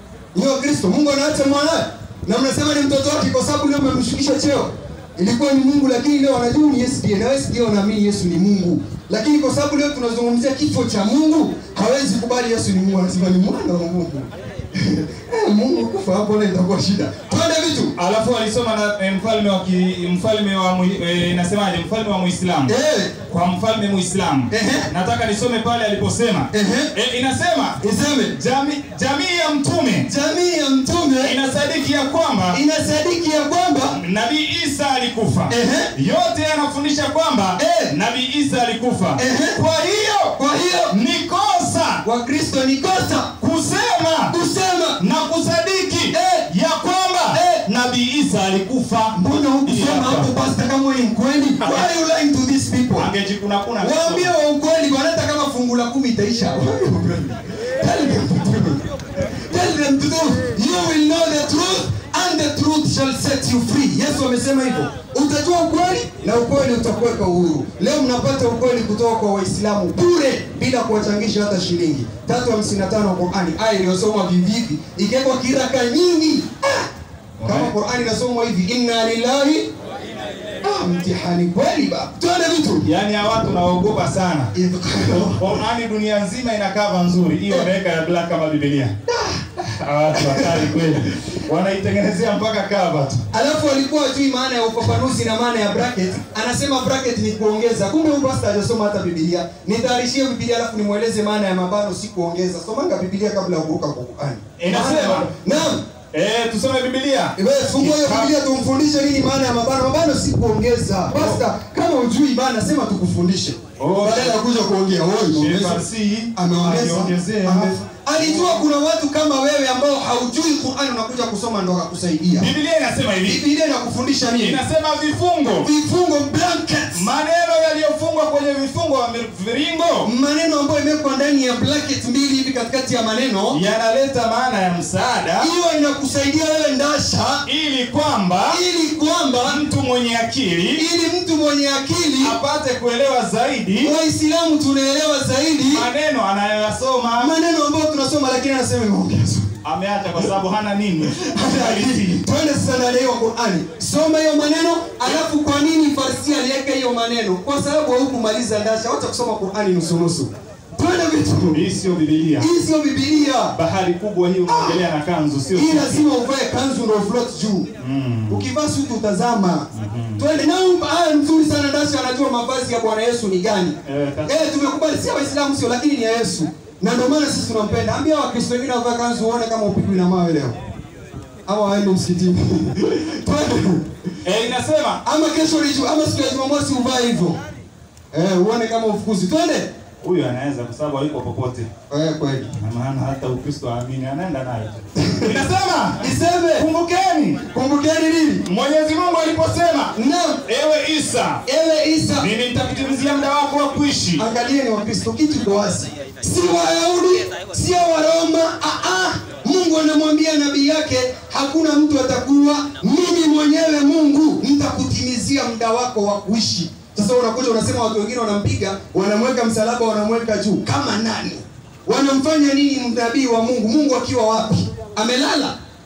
niwa Kristo, Mungu anaacha mwanawe. Na mnasema ni mtoto wake kwa sababu leo amemshukisha cheo. Ilikuwa ni Mungu, lakini leo wanajua ni Yesu ndiye, na wewe ndiye Yesu ni Mungu, lakini kwa sababu leo tunazungumzia kifo cha Mungu, hawezi kubali Yesu ni Mungu, anasema ni mwana wa Mungu. Eh, Mungu kufa hapo na itakuwa shida. Alafu alisoma na e, mfalme wa mfalme wa e, eh, inasemaje? Mfalme wa Muislamu. Eh, Kwa mfalme Muislamu. eh, Nataka nisome pale aliposema. eh, Eh, inasema iseme jamii jamii ya mtume jamii ya mtume inasadiki ya kwamba inasadiki ya kwamba Nabii Isa alikufa. eh, Yote yanafundisha kwamba Eh. Nabii Isa alikufa. eh, Kwa hiyo kwa hiyo ni kosa Wakristo ni kosa kusema kusema na kusadiki Nabii Isa alikufa. mbona hukusema hapo pastor kama wewe ni kweli? Why are you lying to these people? Angejikuna kuna. Waambie wa ukweli bwana, hata kama fungu la kumi itaisha. Tell them the truth. Tell them the truth. You will know the truth and the truth shall set you free. Yesu amesema hivyo. Utajua ukweli na ukweli utakuweka uhuru. Leo mnapata ukweli kutoka kwa Waislamu bure bila kuwachangisha hata shilingi. 355 Qur'ani aya iliyosomwa vivivi ikiwekwa kiraka nyingi. Ah! Kama Qur'ani inasomwa hivi inna lillahi Ah, mtihani kweli ba. Tuone vitu. Yaani hawa watu naogopa sana. Qur'ani dunia nzima ina cover nzuri. Hiyo wameweka ya black kama Biblia. Hawa watu wakali kweli. Wanaitengenezea mpaka cover tu. Alafu alikuwa ajui maana ya ufafanuzi na maana ya bracket. Anasema bracket ni kuongeza. Kumbe huyu pastor hajasoma hata Biblia. Nitayarishie Biblia alafu nimweleze maana ya mabano si kuongeza. Somanga Biblia kabla ya kuruka kwa Qur'ani. Inasema. Naam. Eh, tusome Biblia. Wewe fungua hiyo Biblia tumfundishe nini maana ya mabano. Mabano si kuongeza. Pastor, kama hujui bana sema tukufundishe. Oh. Badala ya kuja kuongea wewe. Ameongeza. aliongezea. Alijua kuna watu kama wewe ambao haujui Qur'an unakuja kusoma ndo akakusaidia. Biblia inasema hivi. Biblia inakufundisha nini? Inasema vifungo. Vifungo blankets. Maneno yaliyofungwa kwenye vifungo wa mviringo maneno ambayo imewekwa ndani ya blanket mbili hivi katikati ya maneno yanaleta maana ya msaada hiyo inakusaidia wewe ndasha ili kwamba mwenye akili ili mtu mwenye akili apate kuelewa zaidi waislamu tunaelewa zaidi maneno anayoyasoma. maneno ambayo tunasoma lakini anasema imeongezwa Ameacha kwa sababu hana nini? Twende sasa ndani ya Qur'ani. Soma hiyo maneno alafu kwa nini farsia aliweka hiyo maneno? Kwa sababu haukumaliza ndasha. Wacha kusoma Qur'ani nusu nusu. twende vitu Hii sio Biblia. hii sio Biblia. Bahari kubwa hii unaongelea na kanzu, sio hii lazima uvae kanzu ndio float juu. Ukivaa suti utazama. Twende na haya nzuri sana ndasi anajua mavazi ya bwana yesu ni gani. Eh, eh tumekubali si waislamu sio lakini ni ya yesu. Na ndio maana sisi tunampenda. Ambia wakristo wengine wavae kanzu uone kama upigwi na mawe leo. Ama waende msikitini. Twende. Eh, inasema ama kesho ama siku ya jumamosi uvae hivyo. Eh uone kama ufukuzi. Twende huyu anaweza kwa sababu hayuko popote, eh kweli. Na maana hata Ukristo aamini anaenda naye. Inasema niseme, kumbukeni. Kumbukeni nini? Mwenyezi Mungu aliposema, naam. Ewe Isa, ewe isa. mimi nitakutimizia muda wako wa kuishi. angalieni wakristo kitu kwa wazi. Si wayahudi sio waroma a. mungu anamwambia nabii yake hakuna mtu atakuwa mimi mwenyewe mungu. Nitakutimizia muda wako wa kuishi sasa unakuja unasema watu wengine wanampiga wanamweka msalaba wanamweka juu. Kama nani? Wanamfanya nini nabii wa mungu? Mungu akiwa wapi? Amelala.